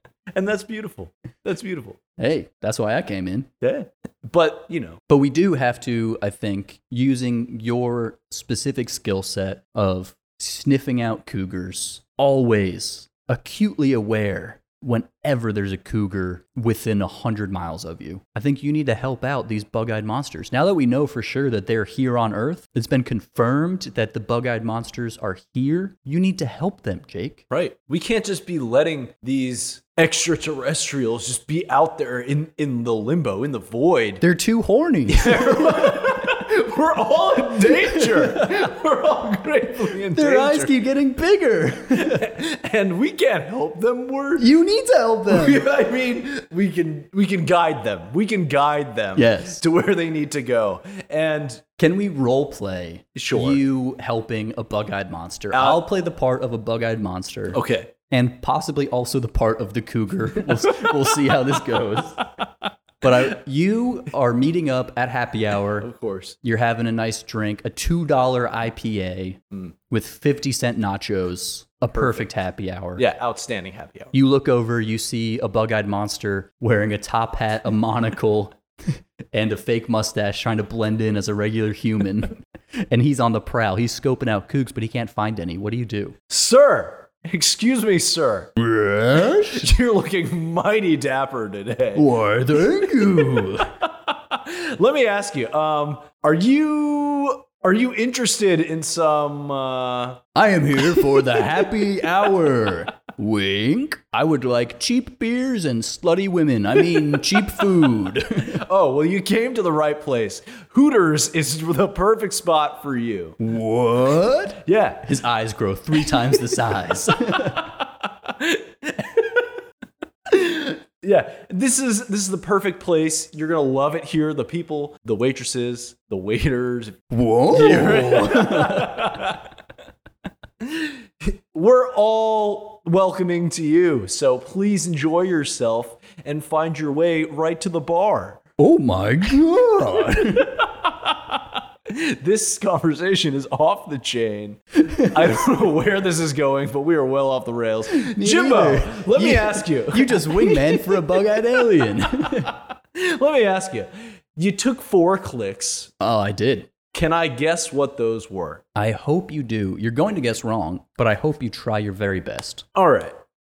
And that's beautiful. That's beautiful. Hey, that's why I came in. Yeah. But you know, But we do have to, I think, using your specific skill set of sniffing out cougars, always acutely aware whenever there's a cougar within 100 miles of you. I think you need to help out these bug-eyed monsters. Now that we know for sure that they're here on Earth, it's been confirmed that the bug-eyed monsters are here. You need to help them, Jake. right? We can't just be letting these extraterrestrials just be out there in in the limbo, in the void. They're too horny. We're all in danger. We're all greatly in Their eyes danger, keep getting bigger. and we can't help them. We're You need to help them. I mean, we can we can guide them. We can guide them Yes. to where they need to go. And Can we role play Sure. Uh, you helping a bug-eyed monster? I'll play the part of a bug-eyed monster okay, and possibly also the part of the cougar. We'll, we'll see how this goes. But I, you are meeting up at happy hour. of course. You're having a nice drink, a $2 IPA Hmm. with 50 cent nachos, a perfect happy hour. Yeah, outstanding happy hour. You look over, you see a bug eyed monster wearing a top hat, a monocle, and a fake mustache trying to blend in as a regular human. and he's on the prowl. He's scoping out kooks, but he can't find any. What do you do? Sir, excuse me, sir. You're looking mighty dapper today. Why, thank you. Let me ask you, um, are you are you interested in some uh I am here for the happy hour. Wink. I would like cheap beers and slutty women. I mean, cheap food. Oh, well you came to the right place. Hooters is the perfect spot for you. what? Yeah. His eyes grow three times the size. Yeah, this is this is the perfect place. You're gonna love it here. The people, the waitresses, the waiters. Whoa. We're all welcoming to you. So please enjoy yourself and find your way right to the bar. Oh my god. This conversation is off the chain. I don't know where this is going, but we are well off the rails. Jimbo, neither. let me You- ask you. you just wingman for a bug-eyed alien. Let me ask you. You took four clicks. oh, I did. Can I guess what those were? I hope you do. You're going to guess wrong, but I hope you try your very best. All right.